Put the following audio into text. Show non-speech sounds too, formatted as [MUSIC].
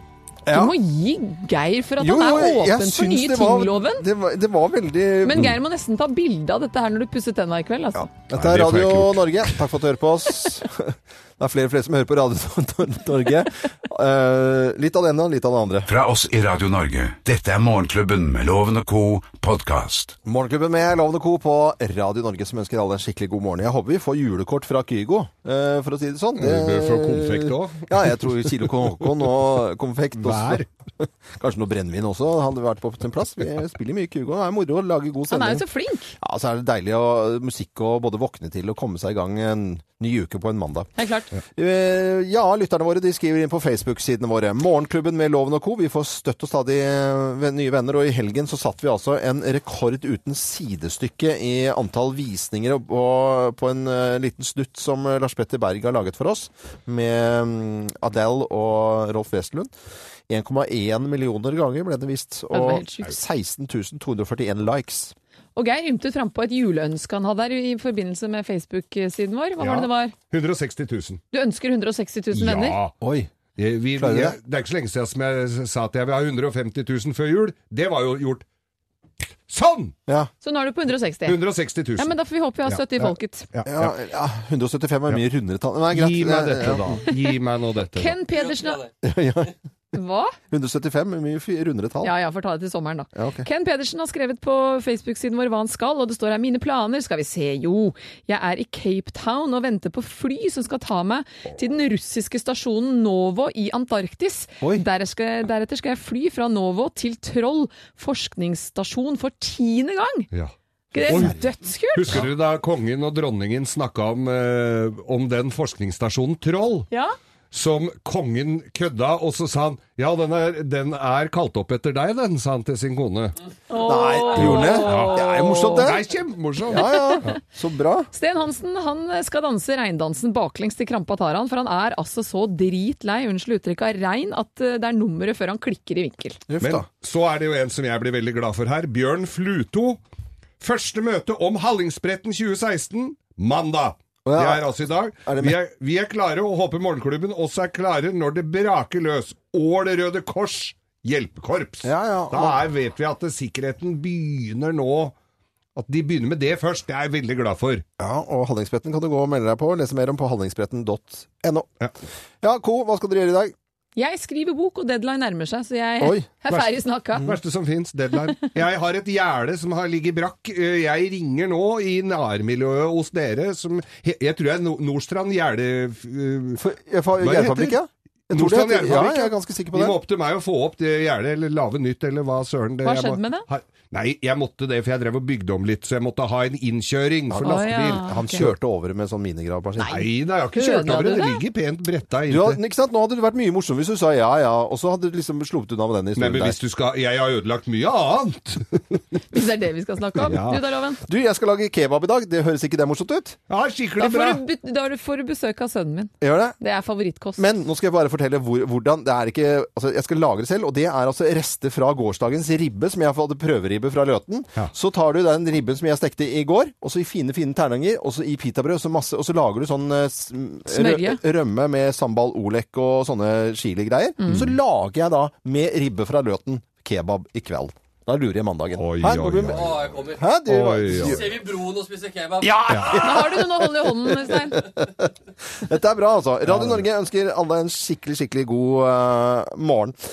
Ja. Du må gi Geir for at han er åpen for nye ting, Loven. Det var, det var veldig Men Geir må nesten ta bilde av dette her når du pusser tenna i kveld. Altså. Dette Nei, er det får jeg Radio ikke gjort. Norge. Takk for at du hører på oss. [LAUGHS] Det er flere og flere som hører på Radio Nor- Norge. Eh, litt av det ene og litt av det andre. Fra oss i Radio Norge. Dette er Morgenklubben med Loven og co. podkast. Morgenklubben med Loven og Co. på Radio Norge som ønsker alle en skikkelig god morgen. Jeg håper vi får julekort fra Kygo, eh, for å si det sånn. Ja, vi bør få konfekt også. [LAUGHS] Ja, jeg tror kilo kokon og konfekt. Hver. Også. [LAUGHS] Kanskje noe brennevin også hadde vært på sin plass. Vi spiller mye Kygo. Det er moro å lage god Han er sending. jo så flink. Ja, så er det deilig å, musikk å både våkne til og komme seg i gang en ny uke på en mandag. Det er klart. Eh, Ja, lytterne våre de skriver inn på Facebook-sidene våre. Morgenklubben med Loven og Co. Vi får støtt og stadig eh, ven- nye venner, og i helgen så satt vi altså en rekord uten sidestykke i antall visninger og- og på en eh, liten snutt som eh, Lars Petter Berg har laget for oss, med mm, Adele og Rolf Westerlund. 1,1 millioner ganger ble den vist, det var og helt sjukt. 16 241 likes. Og Geir ymtet frampå et juleønske han hadde her i i forbindelse med Facebook-siden vår. Hva Ja. var det det var? 160 000. Du ønsker 160 000 venner? Ja. Oi. Eh, Vi, Klarer du jeg, det? det er ikke så lenge siden som jeg sa at jeg vil ha 150 000 før jul. Det var jo gjort sånn! Ja. Så nå er du på 160. 160 000. Ja, men da får vi håpe vi har Ja. støtte i folket. Ja, ja. Ja, ja, 175 er mye rundere tall. Nei, greit. Gi meg Ja, dette, da. Gi meg nå dette. da. Ken Pedersen [LAUGHS] Hva? 175 er mye fi- rundere tall. Ja ja, får ta det til sommeren, da. Ja, ok. Ken Pedersen har skrevet på Facebook-siden vår hva han skal, og det står her 'Mine planer'. Skal vi se, jo. Jeg er i Cape Town og venter på fly som skal ta meg til den russiske stasjonen Novo i Antarktis. Oi. Der skal, deretter skal jeg fly fra Novo til Troll forskningsstasjon for tiende gang! Ja. Ikke det Oi. er dødskult? Husker du da kongen og dronningen snakka om, eh, om den forskningsstasjonen Troll? Ja. Som kongen kødda, og så sa han ja, den er, den er kalt opp etter deg, den, sa han til sin kone. Nei, gjorde det? Det er jo morsomt, Det det. er kjempemorsomt! Ja, [LAUGHS] ja. Så bra. Sten Hansen han skal danse reindansen baklengs til krampa tar han, for han er altså så dritlei, unnskyld uttrykket, av rein at eh, det er nummeret før han klikker i vinkel. Uff Men da. så er det jo en som jeg blir veldig glad for her. Bjørn Fluto. Første møte om Hallingsbretten 2016 mandag. Det ja. er altså i dag. Er det vi, med- er, vi er klare og håper morgenklubben også er klare når det braker løs. Ål Røde Kors hjelpekorps. Ja, ja. Da er, vet vi at det- sikkerheten begynner nå. At de begynner med det først, det er jeg veldig glad for. Ja, og Hallingsbretten kan du gå og melde deg på. Lese mer om på hallingsbretten.no. Ja. Ja, Co, hva skal dere gjøre i dag? Jeg skriver bok, og deadline nærmer seg, så jeg Oi. [LAUGHS] er ferdig snakka. Mm. Verste som fins, [LAUGHS] deadline. Jeg har et gjerde som har ligget brakk. Eh, Jeg ringer nå i nærmiljøet hos dere som Jeg tror jeg er No- Nordstrand gjerde... For, jeg, for, Hva heter det? Gjærfabrikk, ja? Jeg tror Nordstrand det heter- Gjærfabrikk, Ja, jeg er ganske sikker på De det. må opp til meg og få opp det gjerdet, eller lage nytt, eller hva søren det Hva jeg skjedde må- med det? Har- Nei, jeg måtte det, for jeg drev og bygde om litt, så jeg måtte ha en innkjøring for Å, lastebil. ja. Han Ok. kjørte over med sånn minigravemaskin. Nei da, jeg har ikke Skjønner kjørt over det. du Det det? ligger pent bretta Du hadde, inntil. ikke sant? Nå hadde det vært mye morsomt hvis du sa ja ja, og så hadde du liksom sluppet unna med den Nei, historien men hvis der. du skal Jeg har ødelagt mye annet! Hvis det er det vi skal snakke om. Ja. Du, da, Loven. Du, jeg skal lage kebab i dag. Det høres ikke det morsomt ut? Ja, Da skikkelig bra! får, du, be- da får du besøk av sønnen min. Gjør det? Det er favorittkost. Men nå skal jeg bare fortelle hvor, hvordan det er ikke, altså Jeg skal lagre selv, og det er altså rester fra gårsdagens ribbe, som jeg hadde prøveribbe fra Løten. Ja. Så tar du den ribben som jeg stekte i går, og så i fine, fine terninger, og så i pitabrød, så masse, og så lager du sånn eh, sm- Smørje. rø- rømme med sambal olek og sånne chiligreier. Så lager jeg da med ribbe fra Løten kebab i kveld. Da lurer jeg mandagen. Oi, Hæ? oi, Nå blir- oi. Hæ? Du, Oi, oi. Ser vi broen og spiser kebab? Nå har du noen å holde i hånden, Stein. Dette er bra, altså. Radio Norge ønsker alle en skikkelig, skikkelig god eh, morgen.